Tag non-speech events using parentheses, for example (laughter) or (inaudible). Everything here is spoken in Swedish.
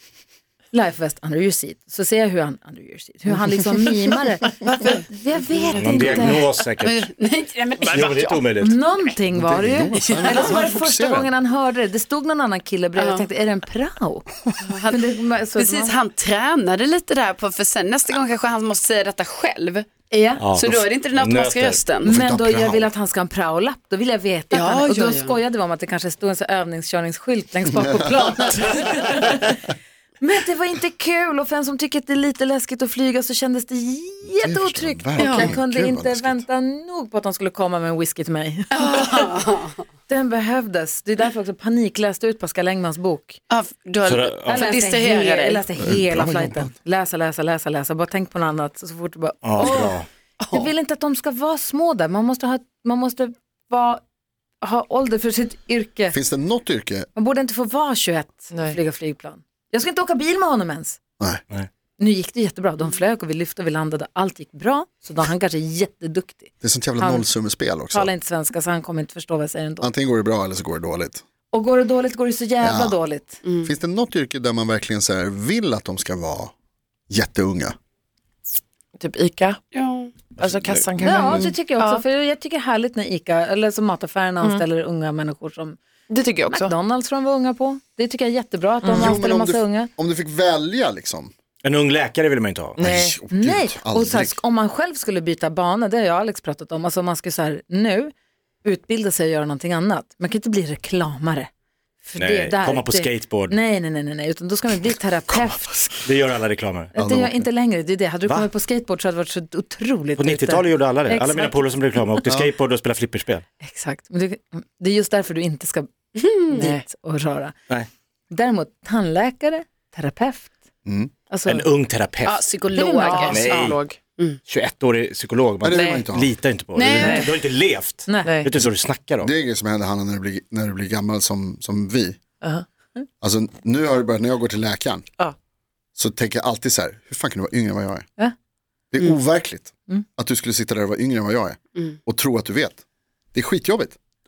Life West, under your seat. Så ser jag hur han, under your seat, hur han liksom mimar (laughs) det. Jag vet Någon inte. diagnos säkert. (laughs) Nej, nej, men, Mm. Jo, men det är inte omöjligt. Någonting var det ju. Eller så var det första fokuserad. gången han hörde det. Det stod någon annan kille bredvid. Jag tänkte, är det en (laughs) prao? Men det- så- precis, han tränade lite där på, för sen nästa gång kanske han måste säga detta själv. Ja. så då då är det inte den nöter. automatiska Mm. rösten. fick Men han då jag prao? vill att han ska ha en praolapp, då vill jag veta. att Ja, han, och då ja, ja. skojade vi om att det kanske stod en så övningskörningsskylt längst (laughs) bak på planet. Men det var inte kul och för en som tycker att det är lite läskigt att flyga så kändes det jätteotryggt. jag verkligen. Jag kunde Gud, vad inte läskigt. vänta nog på att de skulle komma med en whisky till mig. (laughs) Den behövdes. Det är därför jag också panikläste ut Pascal Engmans bok. Ja, du har, Så för det- ja. att Jag läste, distrahera hela, jag dig. läste hela Bra flighten. Läsa, läsa, läsa, läsa. Bara tänk på något annat. Så fort du bara, Ja, bra. jag vill inte att de ska vara små där. Man måste ha, man måste vara, ha ålder för sitt yrke. Finns det något yrke? Man borde inte få vara 21 Nej. och flyga flygplan. Jag ska inte åka bil med honom ens. Nej. Nu gick det jättebra. De flög och vi lyfte och vi landade. Allt gick bra. Så då, han kanske är jätteduktig. Det är sånt jävla Han- nollsummespel också. Talar inte svenska så han kommer inte förstå vad jag säger ändå. Antingen går det bra eller så går det dåligt. Och går det dåligt går det så jävla Ja. dåligt. Finns det något yrke där man verkligen så här vill att de ska vara jätteunga? Typ ICA. Ja. Alltså kassan kanske. Ja, det tycker jag också. Ja. För jag tycker det är härligt när ICA, eller som mataffärerna anställer unga människor som Det tycker jag också. McDonalds tror de var unga på. Det tycker jag är jättebra att de Mm. Jo, anställer om, massa du, unga. om du fick välja liksom. En ung läkare vill man inte ha. Nej. Åh, gud, Nej, och så här, aldrig. om man själv skulle byta bana, det har jag och Alex pratat om, alltså om man skulle så här, nu utbilda sig och göra någonting annat. Man kan inte bli reklamare. För Nej, komma på skateboard. Nej, nej, nej, nej, nej, utan då ska man bli terapeut. Det gör alla reklamer. Det gör jag inte längre, det är det. Hade du Va? kommit på skateboard så hade det varit så otroligt På ute. 90-talet gjorde alla det. Alla Exakt. mina polare som blev reklamer åkte skateboard och spelade flipperspel. Exakt, men det, det är just därför du inte (laughs) ska dit och röra. Nej. Däremot tandläkare, terapeut. Alltså, Mm. En ung terapeut. Ja, psykolog. Ja. Mm. Nej. Psykolog. 21-årig psykolog. Man Nej, det vill man inte ha. litar inte på. Nej. Du har inte levt. nej. Vet Nej. du inte så du snackar om? Det är en grej som händer Hanna när du blir, när du blir gammal som, som vi. Uh-huh. Alltså nu har det börjat, när jag går till läkaren Ja. så tänker jag alltid så här, hur fan kan du vara yngre än vad jag är? Ja. Mm. Det är overkligt att du skulle sitta där och vara yngre än vad jag är och tro att du vet. Det är skitjobbigt.